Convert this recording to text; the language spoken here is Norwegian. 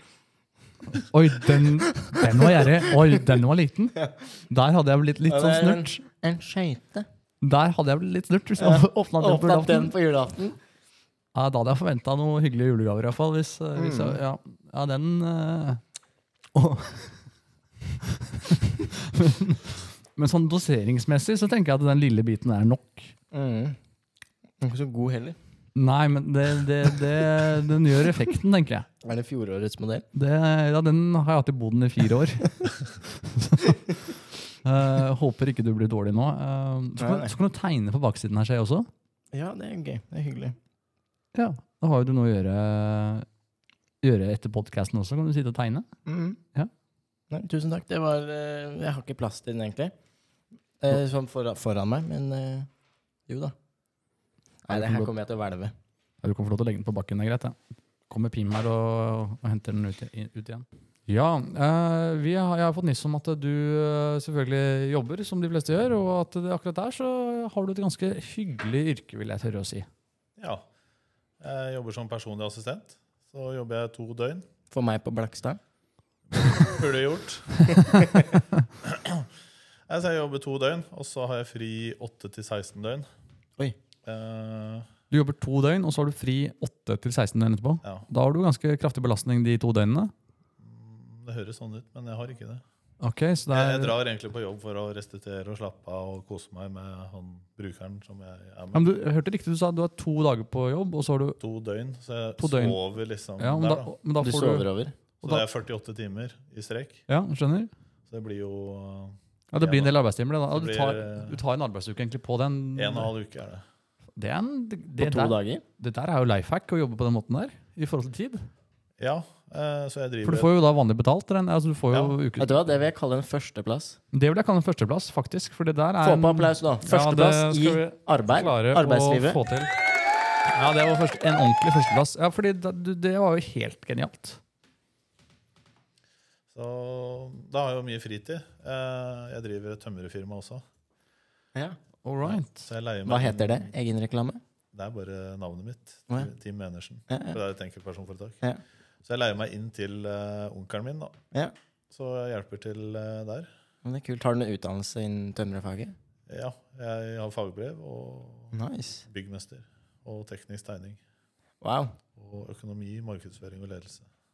Oi, den, den var gjerrig. Oi, den var liten. Der hadde jeg blitt litt Ja, det sånn er en- snurt. En skøyte. Der hadde jeg blitt litt snurt hvis jeg hadde åpna den på Åpnet den julaften. på julaften. Ja, da hadde jeg forventa noen hyggelige julegaver, iallfall. Hvis, Mm. eh, hvis jeg, ja. ja, den eh, åh. Men sånn doseringsmessig så tenker jeg at den lille biten er nok. Mm. Den er Ikke så god heller. Nei, men det, det, det, den gjør effekten, tenker jeg. Er det fjorårets modell? Det, ja, den har jeg hatt i boden i fire år. Eh, håper ikke du blir dårlig nå. Eh, så, Nei, kan, nei. så kan du tegne på baksiden her, ser jeg også. Ja, det er gøy. Det er hyggelig. Ja, Da har jo du noe å gjøre, gjøre etter podkasten også. Kan du sitte og tegne? Mm. Ja. Nei, tusen takk. Det var eh, Jeg har ikke plass til den, egentlig. Eh, sånn for, foran meg, men eh, jo da. Nei, det her kommer jeg til å hvelve. Ja, Du kan få lov til å legge den på bakken. det er greit. det. Kommer Pim her og, og henter den ut, i- ut igjen. Ja, eh, vi har, jeg har fått nyss om at du eh, selvfølgelig jobber, som de fleste gjør, og at det, akkurat der så har du et ganske hyggelig yrke, vil jeg tørre å si. Ja. Jeg jobber som personlig assistent. Så jobber jeg to døgn. For meg på Blakstad. Burde gjort. Nei, så jeg jobber to døgn, og så har jeg fri 8 til 16 døgn. Oi. Eh, Du jobber to døgn, og så har du fri 8 til 16 døgn etterpå. ja, Da har du ganske kraftig belastning de to døgnene. det høres sånn ut, men jeg har ikke det. Ok, så det Jeg, jeg er... drar egentlig på jobb for å restituere og slappe av og kose meg med han brukeren som jeg er Ja, med. men du, jeg hørte riktig, du sa du har to dager på jobb, og så har du To døgn, så jeg To døgn. sover liksom Ja, men der. da, Da. men da Du får sover du over. og Så da- det er 48 timer i strekk. Ja, skjønner. Så det blir jo eh, Ja, det blir en del arbeidstimer. det Da. Så Du, blir tar, det- du tar en arbeidsuke egentlig på den. eh, en og en halv uke. er det. Det, er en, det, På det, to der, dager. det der er jo life hack å jobbe på den måten der. I forhold til tid. Ja, eh, så For jeg driver du får jo da vanlig betalt. regner- Altså, du får jo Vet ukes... du hva, Det vil jeg kalle en førsteplass. Det vil jeg kalle en førsteplass, faktisk. For det der er Få på en- applaus, da. Ja, det Førsteplass skal vi i arbeid. klare Arbeidslivet. å få til. Ja, det var først, en ordentlig førsteplass. Ja, fordi da, du, det var jo helt genialt. Så da har jeg jo mye fritid. Eh, Jeg driver et tømrerfirma også. Ja. All right. Så jeg leier meg Hva inn- heter det? Egenreklame? Det er bare navnet mitt. Å, ja. Team Enersen. Ja, For ja, det er et enkeltpersonforetak. Ja. Så jeg leier meg inn til eh, onkelen min, da. ja. Så jeg hjelper til eh, der. Men det er kult. Har du noen utdannelse innen tømrerfaget? Ja, jeg har fagbrev og Nice. byggmester. Og teknisk tegning. Wow. Og økonomi, markedsføring og ledelse.